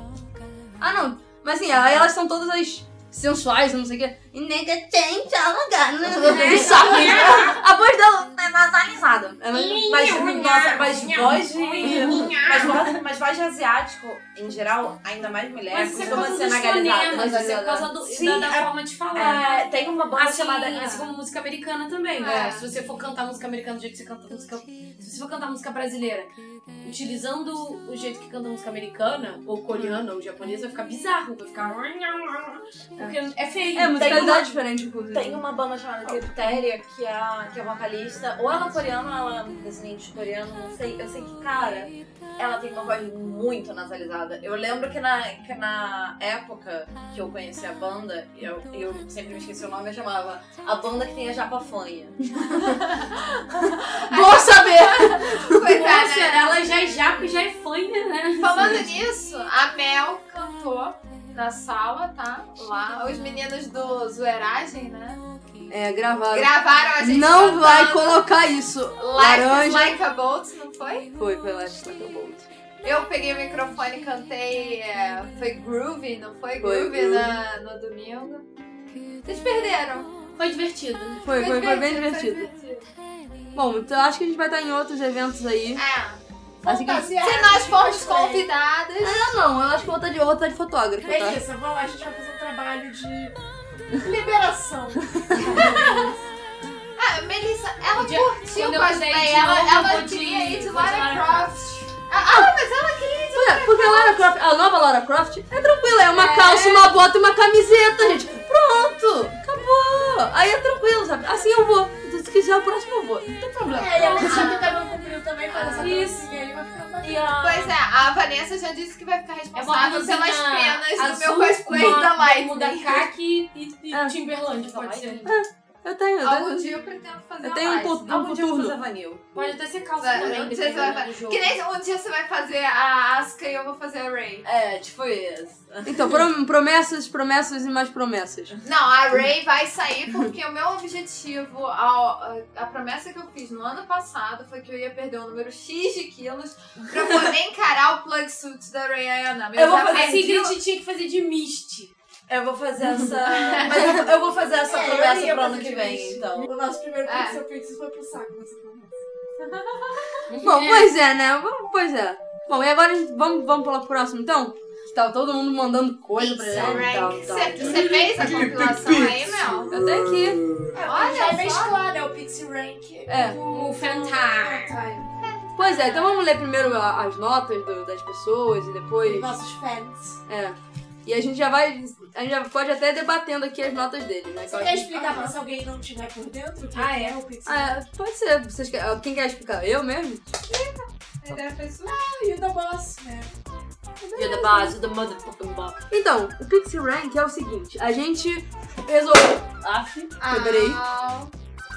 Ah, não. Mas assim, aí elas são todas as sensuais, eu não sei o quê. E nega tem lugar. É, né? Sabe? A voz dela é nasalizada. Ela- Mas, nossa, mas voz de. Mas voz, mas voz de asiático, em geral, ainda mais mulher, Mas isso é por costuma causa ser dos nagalizada. fonemas, isso é por causa do- Sim, da, da é- forma de falar. É, tem uma banda Assim, chamada. assim como música americana também, É. né? Se você for cantar música americana do jeito que você canta música. Se você for cantar música brasileira, utilizando o jeito que canta música americana, ou coreana, ou japonesa, vai ficar bizarro, vai ficar. Porque é feio. É, uma- musicalidade diferente, inclusive. Tem uma banda chamada Criptéria, que é a, que a vocalista, ou ela é coreana ou ela é descendente de coreano, não sei. Eu sei que, cara, ela tem uma voz muito nasalizada. Eu lembro que na, que na época que eu conheci a banda, eu, eu sempre me esqueci o nome, eu chamava a banda que tem a japa fanha. Bom saber! Pois é, Nossa, né? ela já é japa e já é fã, né? Falando nisso, a Mel cantou na sala, tá? Lá. Os meninos do Zoeiragem, né? É, gravaram. Gravaram a gente Não vai cantando colocar isso. Life is Laranja. Like a Bolt, não foi? Foi, foi Life is Like a Bolt. Eu peguei o microfone e cantei. é, foi Groovy, não Foi foi? Groovy Groovy. na, no domingo. Vocês perderam. Foi divertido. Foi, foi, foi bem foi divertido. Bom, então acho que a gente vai estar em outros eventos aí. É. Assim que... Se nós formos convidadas. Ah, não, eu acho que eu vou estar de, eu vou estar de fotógrafo, tá? É isso, eu vou lá, a gente vai fazer um trabalho de liberação. Ah, Melissa, ela Dia- curtiu quando o eu cosplay. mudei de Ela, novo, eu ela vou de- queria ir de vou de Lara Lara Croft. Ah, ah, mas ela queria ir de Porque, porque a Lara Croft, a nova Lara Croft, é tranquila, é uma calça, uma bota e uma camiseta, gente. Pronto! Acabou! Aí é tranquilo, sabe? Assim eu vou. Se quiser é o próximo eu vou. Não tem problema. É, e a Letícia que tá no cumprido também faz essa Isso. dancinha aí, vai ficar E bacana. a, Pois é, a Vanessa já disse que vai ficar responsável blusinha pelas penas do azul meu cosplay com a da Lightning. Bermuda khaki e, e Ah. Timberland, pode ser. Eu tenho, eu Algum tenho. dia eu pretendo fazer Eu tenho um mais. pouco- Algum dia eu vou coturno. fazer vanil. Pode até ser calça Vai, também, um dia você dependendo vai- do jogo. Que nem um dia você vai fazer a Asuka e eu vou fazer a Ray. É, tipo isso. Então, prom- promessas, promessas e mais promessas. Não, a Ray vai sair porque o meu objetivo, a, a promessa que eu fiz no ano passado foi que eu ia perder um número X de quilos pra poder encarar o plug suit da Ray Ayanami. Eu vou já fazer A perdi o- Sigrid tinha que fazer de Misty. Eu vou fazer essa. Mas eu, eu vou fazer essa É, eu promessa ia pro ano fazer que de vem, vez. então. O nosso primeiro É. Pixel Pixel foi pro saco é nessa conversa. Bom, pois é, né? Bom, Pois é. Bom, e agora a gente- vamos, vamos para o próximo, então? Que Tá todo mundo mandando coisa pra Pixel gente. e Tal, Rank. tal. Você você fez a compilação aí, Mel? Eu tenho aqui. É, Olha Olha, já só. mesclado, é o Pixie Rank. É, o o Fantasma. Fantasma. Pois é, então vamos ler primeiro a- as notas do- das pessoas e Os depois. nossos fans. É. E a gente já vai. A gente já pode até debatendo aqui as notas dele, né? Você quer explicar pra se alguém não tiver por dentro o que Ah, é, é? o Pixie Rank? Ah, é, pode ser. Vocês quer- Quem quer explicar? Eu mesmo? A ideia foi sua. Ah, e o da Boss, né? Dia da base, da motherfucking bop. Então, o Pixie Rank é o seguinte: a gente resolveu. Aff. Quebrei. Ah,